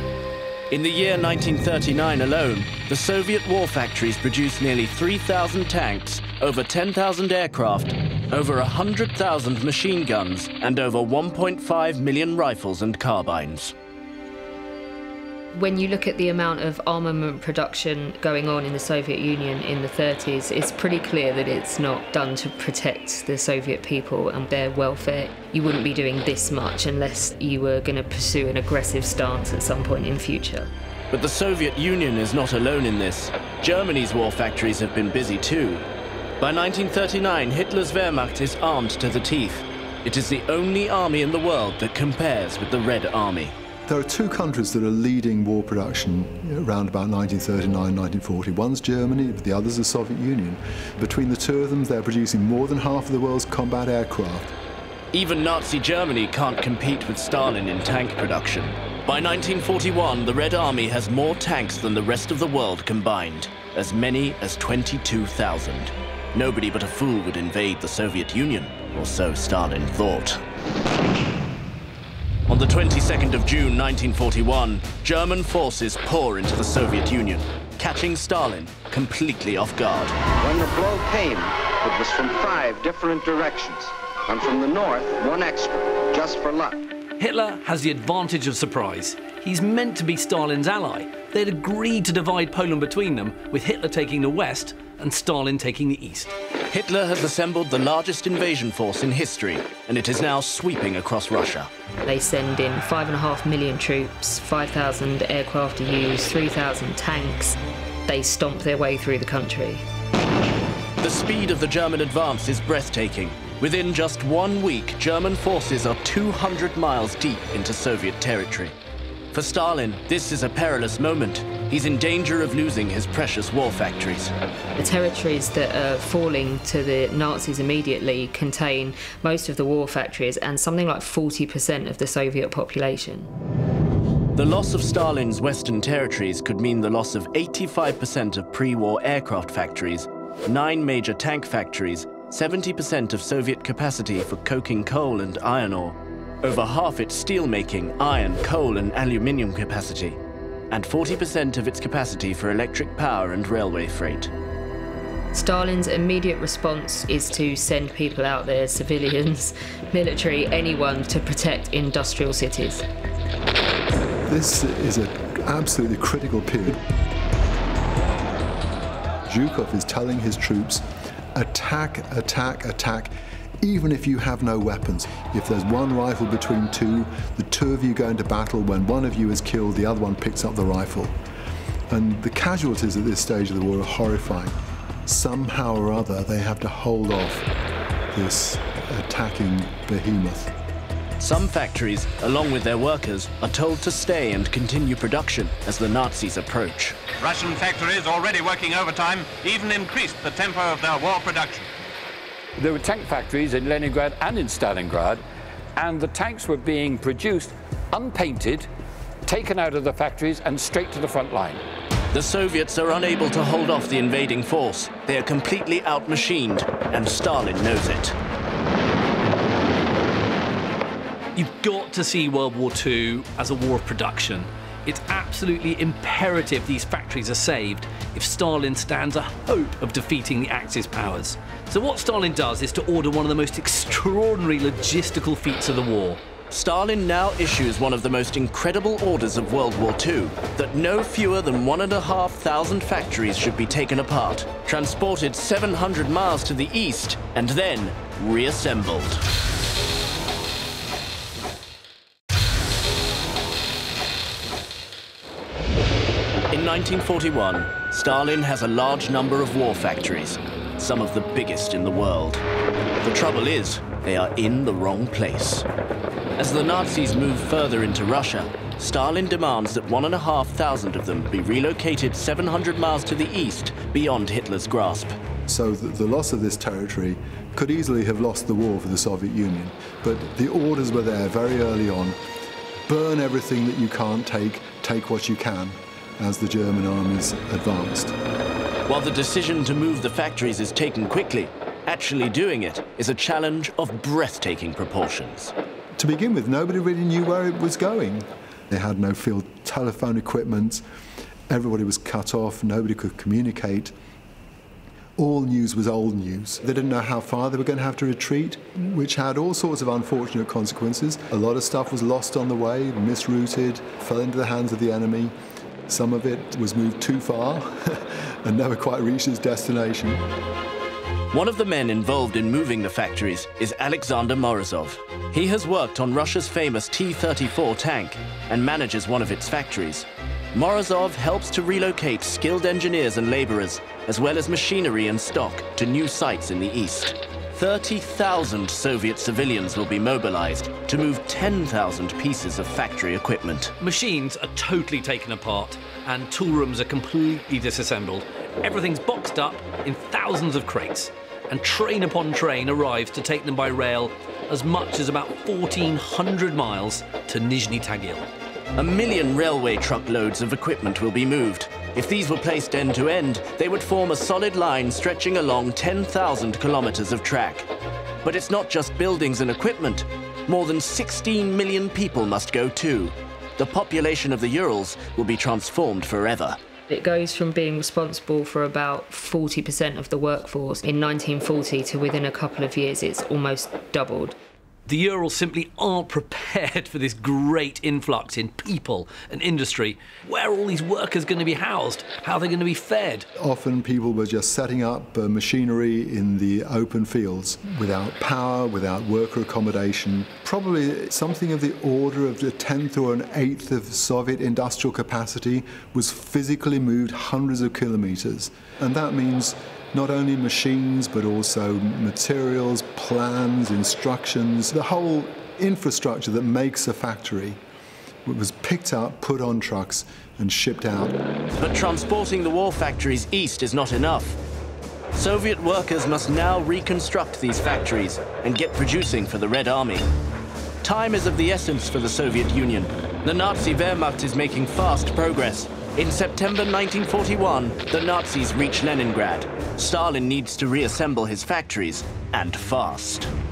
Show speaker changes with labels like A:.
A: In the year 1939 alone, the Soviet war factories produced nearly 3,000 tanks, over 10,000 aircraft, over 100,000 machine guns, and over 1.5 million rifles and carbines.
B: When you look at the amount of armament production going on in the Soviet Union in the 30s, it's pretty clear that it's not done to protect the Soviet people and their welfare. You wouldn't be doing this much unless you were going to pursue an aggressive stance at some point in future.
A: But the Soviet Union is not alone in this. Germany's war factories have been busy too. By 1939, Hitler's Wehrmacht is armed to the teeth. It is the only army in the world that compares with the Red Army.
C: There are two countries that are leading war production around about 1939, 1940. One's Germany, the other's the Soviet Union. Between the two of them, they're producing more than half of the world's combat aircraft.
A: Even Nazi Germany can't compete with Stalin in tank production. By 1941, the Red Army has more tanks than the rest of the world combined, as many as 22,000. Nobody but a fool would invade the Soviet Union, or so Stalin thought. On the 22nd of June 1941, German forces pour into the Soviet Union, catching Stalin completely off guard.
D: When the blow came, it was from five different directions, and from the north, one extra, just for luck.
E: Hitler has the advantage of surprise. He's meant to be Stalin's ally. They'd agreed to divide Poland between them, with Hitler taking the west and Stalin taking the east.
A: Hitler has assembled the largest invasion force in history, and it is now sweeping across Russia.
B: They send in five and a half million troops, 5,000 aircraft to use, 3,000 tanks. they stomp their way through the country.
A: The speed of the German advance is breathtaking. Within just one week, German forces are 200 miles deep into Soviet territory. For Stalin, this is a perilous moment. He's in danger of losing his precious war factories.
B: The territories that are falling to the Nazis immediately contain most of the war factories and something like 40% of the Soviet population.
A: The loss of Stalin's western territories could mean the loss of 85% of pre-war aircraft factories, nine major tank factories, 70% of Soviet capacity for coking coal and iron ore, over half its steelmaking, iron, coal and aluminium capacity, and 40% of its capacity for electric power and railway freight.
B: Stalin's immediate response is to send people out there, civilians, military, anyone, to protect industrial cities.
C: This is an absolutely critical period. Zhukov is telling his troops, attack, attack, attack even if you have no weapons. If there's one rifle between two, the two of you go into battle. When one of you is killed, the other one picks up the rifle. And the casualties at this stage of the war are horrifying. Somehow or other, they have to hold off this attacking behemoth.
A: Some factories, along with their workers, are told to stay and continue production as the Nazis approach.
F: Russian factories already working overtime even increased the tempo of their war production.
G: There were tank factories in Leningrad and in Stalingrad, and the tanks were being produced unpainted, taken out of the factories, and straight to the front line.
A: The Soviets are unable to hold off the invading force. They are completely outmachined, and Stalin knows it.
E: You've got to see World War II as a war of production. It's absolutely imperative these factories are saved if Stalin stands a hope of defeating the Axis powers. So what Stalin does is to order one of the most extraordinary logistical feats of the war.
A: Stalin now issues one of the most incredible orders of World War II, that no fewer than one and a half thousand factories should be taken apart, transported 700 miles to the east, and then reassembled. 1941, Stalin has a large number of war factories, some of the biggest in the world. The trouble is, they are in the wrong place. As the Nazis move further into Russia, Stalin demands that one and a half thousand of them be relocated 700 miles to the east beyond Hitler's grasp.
C: So the loss of this territory could easily have lost the war for the Soviet Union. But the orders were there very early on. Burn everything that you can't take, take what you can, as the German armies advanced.
A: While the decision to move the factories is taken quickly, actually doing it is a challenge of breathtaking proportions.
C: To begin with, nobody really knew where it was going. They had no field telephone equipment, everybody was cut off, nobody could communicate. All news was old news. They didn't know how far they were going to have to retreat, which had all sorts of unfortunate consequences. A lot of stuff was lost on the way, misrouted, fell into the hands of the enemy. Some of it was moved too far and never quite reached its destination.
A: One of the men involved in moving the factories is Alexander Morozov. He has worked on Russia's famous T-34 tank and manages one of its factories. Morozov helps to relocate skilled engineers and laborers, as well as machinery and stock, to new sites in the east. 30,000 Soviet civilians will be mobilized to move 10,000 pieces of factory equipment.
E: Machines are totally taken apart and tool rooms are completely disassembled. Everything's boxed up in thousands of crates and train upon train arrives to take them by rail as much as about 1,400 miles to Nizhny Tagil.
A: A million railway truckloads of equipment will be moved, if these were placed end to end, they would form a solid line stretching along 10,000 kilometers of track. But it's not just buildings and equipment. More than 16 million people must go too. The population of the Urals will be transformed forever.
B: It goes from being responsible for about 40% of the workforce in 1940 to within a couple of years, it's almost doubled.
E: The Urals simply aren't prepared for this great influx in people and industry. Where are all these workers going to be housed? How are they going to be fed?
C: Often people were just setting up uh, machinery in the open fields without power, without worker accommodation. Probably something of the order of the tenth or an eighth of Soviet industrial capacity was physically moved hundreds of kilometers. And that means not only machines but also materials, plans, instructions, the whole infrastructure that makes a factory was picked up, put on trucks and shipped out.
A: But transporting the war factories east is not enough. Soviet workers must now reconstruct these factories and get producing for the Red Army. Time is of the essence for the Soviet Union. The Nazi Wehrmacht is making fast progress. In September 1941, the Nazis reach Leningrad. Stalin needs to reassemble his factories, and fast.